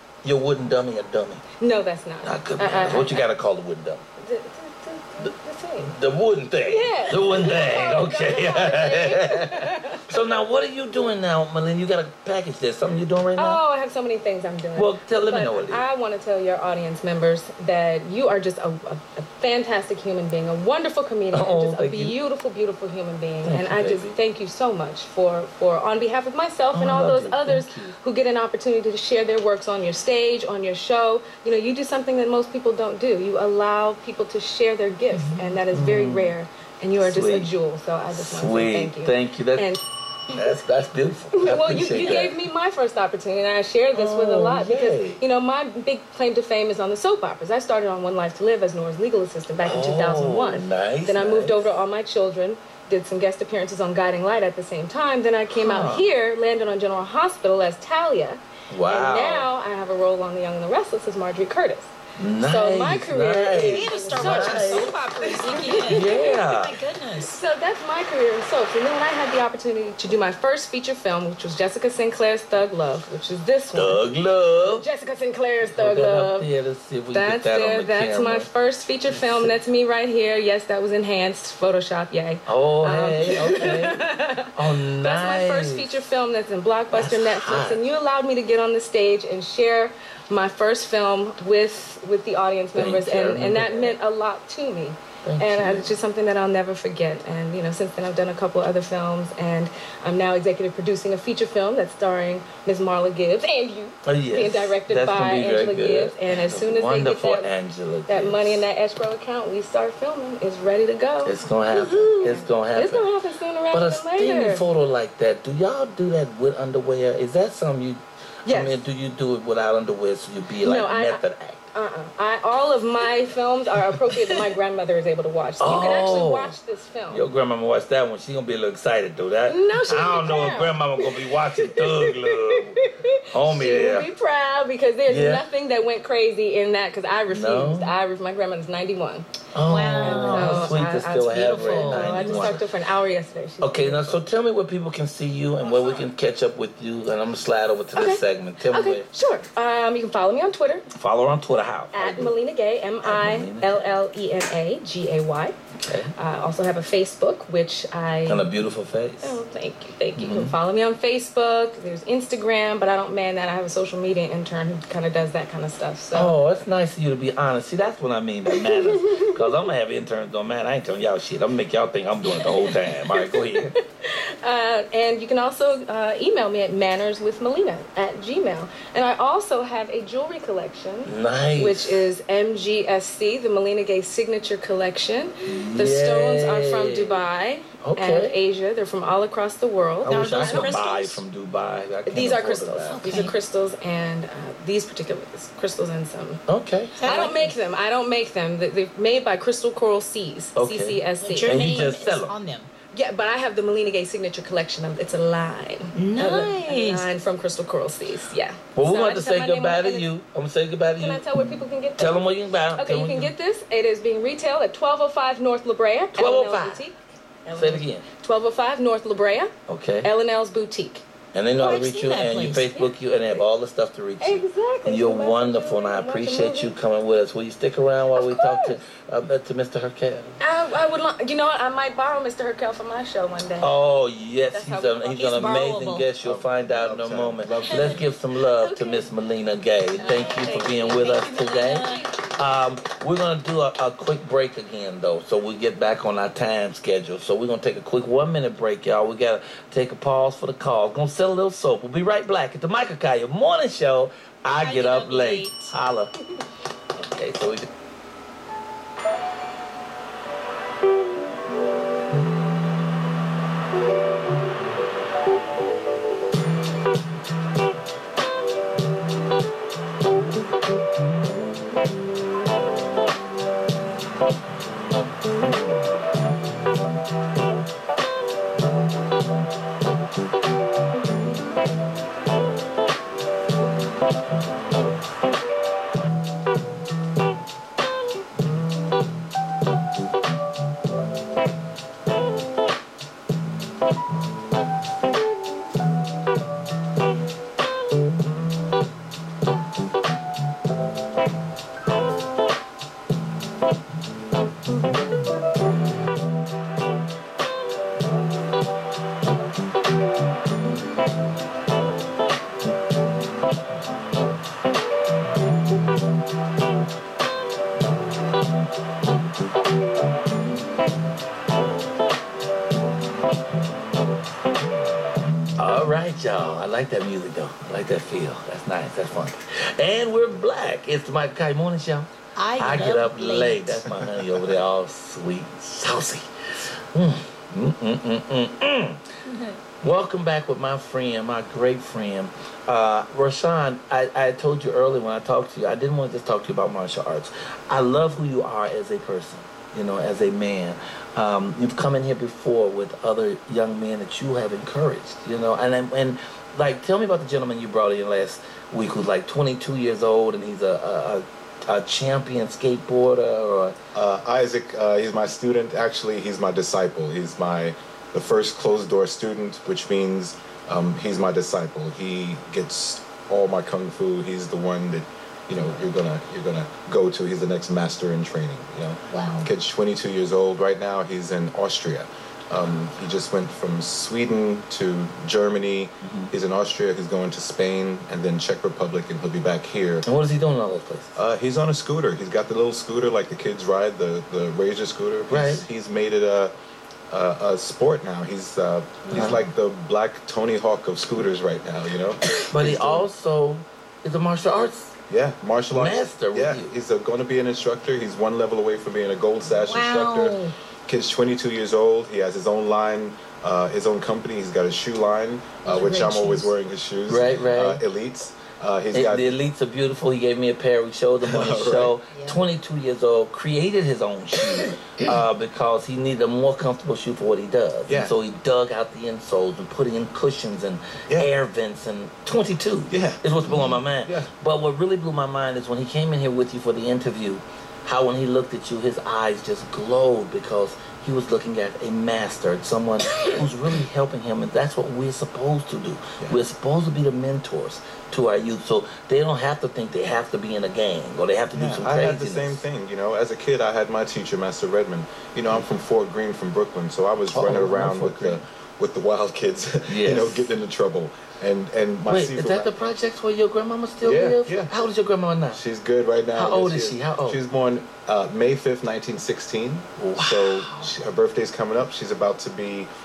your wooden dummy a dummy? No, that's not. Not good Uh, uh, manners. What you gotta call a wooden dummy? The, wooden thing. Yeah. The wooden oh, thing. Oh, Okay. so now, what are you doing now, Malin? You got a package there. Something you're doing right now? Oh, I have so many things I'm doing. Well, tell- let me know what it is. I want to tell your audience members that you are just a, a, a fantastic human being, a wonderful comedian, Oh, and just a thank you. beautiful, beautiful human being. Thank and you, I just thank you so much for, for on behalf of myself and Oh, all those others who get an opportunity to share their works on your stage, on your show. You know, you do something that most people don't do. You allow people to share their gifts, mm-hmm. and that is very mm-hmm. rare. And you are just a. Jewel. So I just want to say thank you. Thank you. That's, And that's, that's beautiful. I well, you, you that. gave me my first opportunity, and I shared this with a Oh, lot yay. because you know my big claim to fame is on the soap operas. I started on One Life to Live as Nora's legal assistant back in Oh, 2001. nice, Then I moved over to All My Children, did some guest appearances on Guiding Light at the same time. Then I came Huh. out here, landed on General Hospital as Talia, Wow. and now I have a role on The Young and the Restless as Marjorie Curtis. Nice, so my career nice. is- You need to start Nice. watching soap operas again. Yeah. My goodness. So that's my career in soaps. And then when I had the opportunity to do my first feature film, which was Jessica Sinclair's Thug Love, which is this one. Thug love. Jessica Sinclair's Thug Love. there. Let's see if we can That's get that on it. the That's camera. my first feature film. That's me right here. Yes, that was enhanced Photoshop. Yay. Oh, Um, hey, okay. Oh, nice. That's my first feature film that's in Blockbuster That's Netflix, hot. and you allowed me to get on the stage and share my first film with with the audience members, and, and that meant a lot to me. Thank and you. it's just something that I'll never forget. And you know, since then I've done a couple other films, and I'm now executive producing a feature film that's starring Ms. Marla Gibbs and you, Oh, yes. being directed That's by be Angela. Gibbs. And as soon as they get that, Angela that Gibbs. money in that escrow account, we start filming. It's ready to go. It's gonna happen. Mm-hmm. It's gonna happen. It's gonna happen sooner rather than But rather a steamy photo like that, do y'all do that with underwear? Is that something you? I mean, do you do it without underwear so you'd be like No, I- method act? Uh-uh. I, all of my films are appropriate that my grandmother is able to watch. So you can actually Oh. watch this film. Your grandmama watch that one. She gonna be a little excited though. That No, she I don't be know if proud. grandmama gonna be watching Thug Love. Homie She there. will be proud because there's Yeah. nothing that went crazy in that because I refused. No? I ref- my grandmother's 91. Oh, Wow. sweet I- to I- still that's have her at beautiful. So I just talked to her for an hour yesterday. She's Okay, now so tell me where people can see you and where we can catch up with you, and I'm gonna slide over to Okay. this segment. Tell me Okay, where. sure. Um, you can follow me on Twitter. Follow her on Twitter. How? At Millena Gay, M I L L E N A G A Y. Okay. I also have a Facebook, which I. And a beautiful face. Oh, thank you, thank you. You can mm-hmm. follow me on Facebook. There's Instagram, but I don't man that. I have a social media intern who kind of does that kind of stuff. So. Oh, it's nice of you to be honest. See, that's what I mean by manners. Because I'm going to have interns don't matter. I ain't telling y'all shit. I'm going to make y'all think I'm doing it the whole time. All right, go ahead. Uh, and you can also uh, email me at mannerswithmelina at gmail. And I also have a jewelry collection. Nice. Which is MGSC, the Millena Gay Signature Collection. The stones are from Dubai Okay. and Asia. They're from all across the world. I Now, wish I those could crystals? buy from Dubai. These are crystals. that. These are crystals, and uh, these particular crystals and some. Okay. I don't make them. I don't make them. They- They're made by Crystal Coral Seas. Okay. CCSC. And you just is sell 'em. on them. Yeah, but I have the Millena Gay signature collection. Um, It's a line. A, a Nice. line from Crystal Coral Seas. Yeah. Well, we're So I going to say goodbye to you. I'm going to say goodbye to you. Can I tell where people can get Tell them where you can buy 'em. Tell Okay, you can where get this. It is being retailed at 1205 North La Brea. 1205. Say it again. 1205 North La Brea. Okay. L&L's Boutique. And they know Oh, how to I've reach you that and you place. Facebook you and they have all the stuff to reach you. Exactly. And you're You can buy some wonderful and I jewelry, watch a appreciate you coming with us. Will you stick around while Of we talk to course. uh, to Mr. Herkul? I, I would, lo- you know what? I might borrow Mr. Herkul for my show one day. Oh yes, That's he's, how a, he's, He's an amazing borrowable. guest. You'll find out in a moment. Let's give some love to Miss Millena Gay. Thank you for being with us Thank you, today. Um, we're gonna do a, a quick break again though, so we get back on our time schedule. So we're gonna take a quick one minute break, y'all. We gotta take a pause for the call. Gonna sell a little soap. We'll be right back at the Michael Colyar Morning Show. I, get, up, late. Holla. okay, so we. up, up. Y'all. I like that music though. I like that feel. That's nice. That's fun. And we're black. It's the Michael Colyar Morning Show. I I get up late. late. That's my honey over there, all sweet, saucy. Mm, mm, mm, mm. Welcome back with my friend, my great friend, uh, Rahsun. I, I told you earlier when I talked to you, I didn't want to just talk to you about martial arts. I love who you are as a person, you know, as a man. Um, you've come in here before with other young men that you have encouraged, you know, and and, like, tell me about the gentleman you brought in last week who's like 22 years old and he's a, a, a, champion skateboarder Uh, Isaac, uh, he's my student. Actually, he's my disciple. He's my the first closed door student, which means um, he's my disciple. He gets all my kung fu. He's the one that you know you're gonna you're gonna go to. He's the next master in training. You know, Wow. kid's 22 years old right now. He's in Austria. Um, he just went from Sweden to Germany. He's in Austria. He's going to Spain and then Czech Republic, and he'll be back here. and what is he doing in all those places? Uh, he's on a scooter. He's got the little scooter like the kids ride, the the Razor scooter. He's, Right. He's made it a a, a sport now. He's uh, he's Uh-huh. like the black Tony Hawk of scooters right now. You know. But he He's the- also is a martial arts. Yeah martial arts Master Yeah, you. he's going to be an instructor. He's one level away from being a gold sash Wow. instructor. Kid's 22 years old. He has his own line. Uh, his own company. He's got a shoe line, uh, which I'm always wearing his shoes. Right, right. Uh, elites. Uh, he's It- got the elites are beautiful. He gave me a pair. We showed them on the Right. show. Yeah. 22 years old, created his own shoe uh, because he needed a more comfortable shoe for what he does. Yeah. And so he dug out the insoles and put in cushions and Yeah. air vents and 22 Yeah. is what's blowing my mind. Yeah. But what really blew my mind is when he came in here with you for the interview, how when he looked at you, his eyes just glowed because he was looking at a master, someone who's really helping him, and that's what we're supposed to do. Yeah. We're supposed to be the mentors to our youth, so they don't have to think they have to be in a gang or they have to do Yeah, some I craziness. had the same thing. You know, as a kid, I had my teacher, Master Redmond. You know, I'm from Fort Greene, from Brooklyn, so I was Oh, running around with the Greene. With the wild kids. you know, getting into trouble. And and my Wait, seafood- is that the projects where your grandmama still Yeah, lives? yeah. How old is your grandma now? She's good right now. How Yes, old is she? How old? She was born uh, May 5th, 1916. Wow. So she, her birthday's coming up. She's about to be